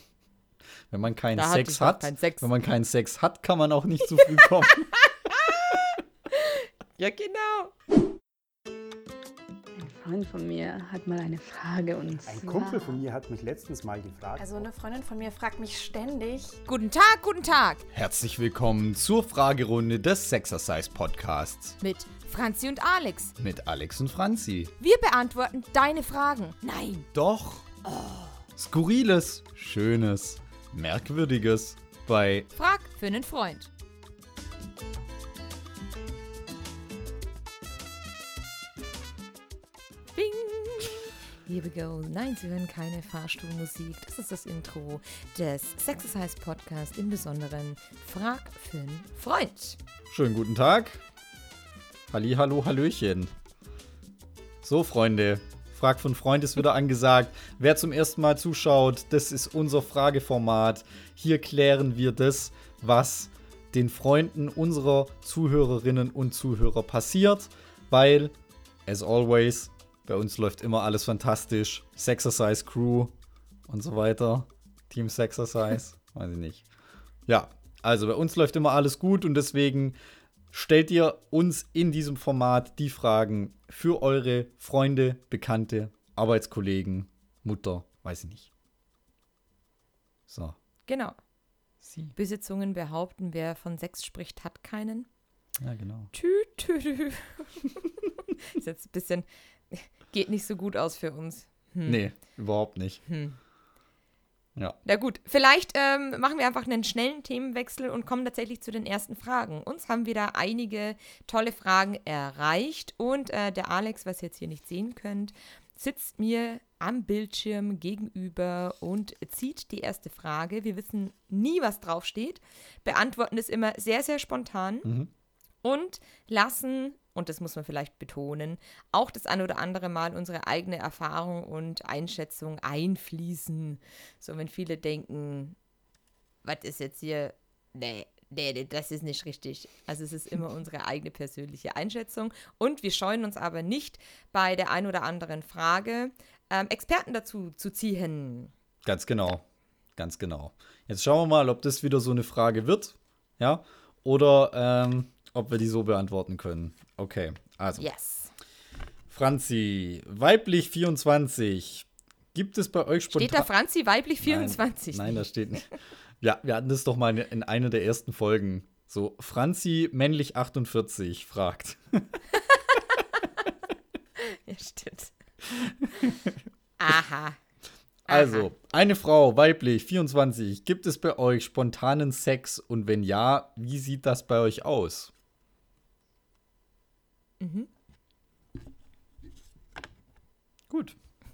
Wenn man keinen da Sex hat, keinen Sex. wenn man keinen Sex hat, kann man auch nicht zu früh kommen. ja, genau. Freund von mir hat mal eine Frage und Ein. Kumpel von mir hat mich letztens mal gefragt. Also eine Freundin von mir fragt mich ständig. Guten Tag, guten Tag. Herzlich willkommen zur Fragerunde des Sexercise Podcasts. Mit Franzi und Alex. Mit Alex und Franzi. Wir beantworten deine Fragen. Nein. Doch. Oh. Skurriles, Schönes, Merkwürdiges bei Frag für einen Freund. Here we go. Nein, Sie hören keine Fahrstuhlmusik. Das ist das Intro des Sexercise Podcast, im Besonderen Frag für einen Freund. Schönen guten Tag. Halli, hallo, hallöchen. So, Freunde, Frag einen Freund ist wieder angesagt. Wer zum ersten Mal zuschaut, das ist unser Frageformat. Hier klären wir das, was den Freunden unserer Zuhörerinnen und Zuhörer passiert, weil, as always, bei uns läuft immer alles fantastisch. Sexercise Crew und so weiter. Team Sexercise. Weiß ich nicht. Ja, also bei uns läuft immer alles gut und deswegen stellt ihr uns in diesem Format die Fragen für eure Freunde, Bekannte, Arbeitskollegen, Mutter, weiß ich nicht. So. Genau. Sie. Besitzungen behaupten, wer von Sex spricht, hat keinen. Ja, genau. Tü, tü, tü. ist jetzt ein bisschen Geht nicht so gut aus für uns. Hm. Nee, überhaupt nicht. Hm. Ja. Na gut, vielleicht ähm, machen wir einfach einen schnellen Themenwechsel und kommen tatsächlich zu den ersten Fragen. Uns haben wieder einige tolle Fragen erreicht und äh, der Alex, was ihr jetzt hier nicht sehen könnt, sitzt mir am Bildschirm gegenüber und zieht die erste Frage. Wir wissen nie, was draufsteht, beantworten es immer sehr, sehr spontan mhm. und lassen und das muss man vielleicht betonen, auch das ein oder andere Mal unsere eigene Erfahrung und Einschätzung einfließen. So, wenn viele denken, was ist jetzt hier, nee, nee, das ist nicht richtig. Also es ist immer unsere eigene persönliche Einschätzung. Und wir scheuen uns aber nicht, bei der ein oder anderen Frage ähm, Experten dazu zu ziehen. Ganz genau. Ganz genau. Jetzt schauen wir mal, ob das wieder so eine Frage wird. Ja. Oder ähm, ob wir die so beantworten können. Okay, also. Yes. Franzi, weiblich 24. Gibt es bei euch spontan. Steht da Franzi weiblich 24? Nein, nein das steht nicht. Ja, wir hatten das doch mal in einer der ersten Folgen. So, Franzi männlich 48 fragt. ja, stimmt. Aha. Also, eine Frau, weiblich, 24. Gibt es bei euch spontanen Sex? Und wenn ja, wie sieht das bei euch aus? Mhm. Gut.